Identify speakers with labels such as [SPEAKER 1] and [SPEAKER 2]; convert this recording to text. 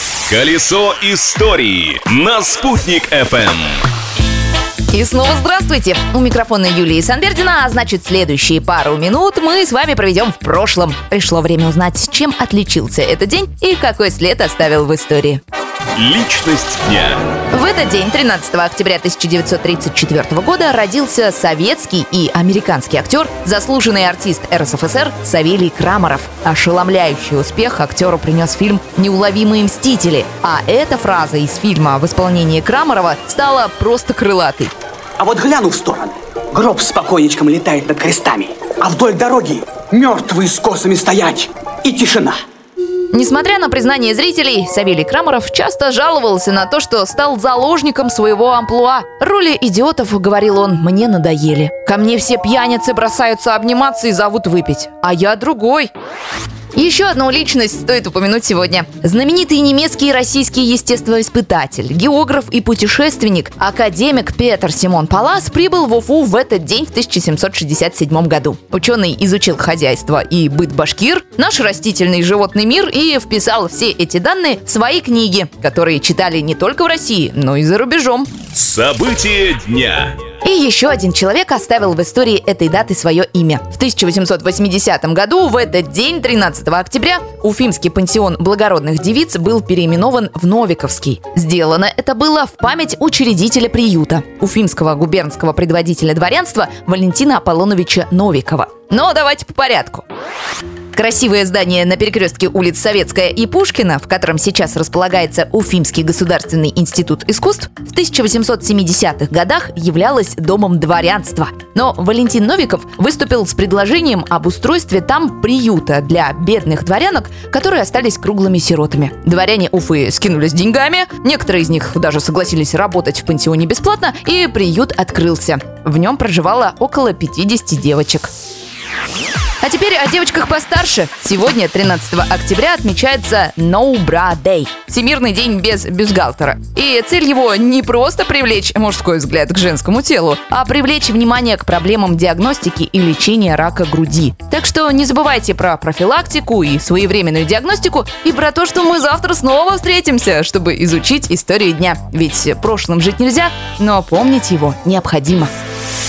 [SPEAKER 1] Колесо истории на «Спутник FM.
[SPEAKER 2] И снова здравствуйте! У микрофона Юлии Санбердина, а значит следующие пару минут мы с вами проведем в прошлом. Пришло время узнать, чем отличился этот день и какой след оставил в истории.
[SPEAKER 1] Личность дня.
[SPEAKER 2] В этот день, 13 октября 1934 года, родился советский и американский актер, заслуженный артист РСФСР Савелий Крамаров. Ошеломляющий успех актеру принес фильм «Неуловимые мстители», а эта фраза из фильма в исполнении Крамарова стала просто крылатой.
[SPEAKER 3] А вот гляну в сторону. Гроб с покойничком летает над крестами. А вдоль дороги мертвые с косами стоять. И тишина.
[SPEAKER 2] Несмотря на признание зрителей, Савелий Крамаров часто жаловался на то, что стал заложником своего амплуа. Роли идиотов, говорил он, мне надоели. Ко мне все пьяницы бросаются обниматься и зовут выпить. А я другой. Еще одну личность стоит упомянуть сегодня. Знаменитый немецкий и российский естествоиспытатель, географ и путешественник, академик Петр Симон Палас прибыл в Уфу в этот день в 1767 году. Ученый изучил хозяйство и быт башкир, наш растительный и животный мир и вписал все эти данные в свои книги, которые читали не только в России, но и за рубежом.
[SPEAKER 1] События дня.
[SPEAKER 2] И еще один человек оставил в истории этой даты свое имя. В 1880 году, в этот день, 13 октября, Уфимский пансион благородных девиц был переименован в Новиковский. Сделано это было в память учредителя приюта, уфимского губернского предводителя дворянства Валентина Аполлоновича Новикова. Но давайте по порядку. Красивое здание на перекрестке улиц Советская и Пушкина, в котором сейчас располагается Уфимский государственный институт искусств, в 1870-х годах являлось домом дворянства. Но Валентин Новиков выступил с предложением об устройстве там приюта для бедных дворянок, которые остались круглыми сиротами. Дворяне Уфы скинулись деньгами, некоторые из них даже согласились работать в пансионе бесплатно, и приют открылся. В нем проживало около 50 девочек. А теперь о девочках постарше. Сегодня, 13 октября, отмечается No Bra Day – Всемирный день без бюстгальтера. И цель его не просто привлечь мужской взгляд к женскому телу, а привлечь внимание к проблемам диагностики и лечения рака груди. Так что не забывайте про профилактику и своевременную диагностику, и про то, что мы завтра снова встретимся, чтобы изучить историю дня. Ведь прошлым жить нельзя, но помнить его необходимо.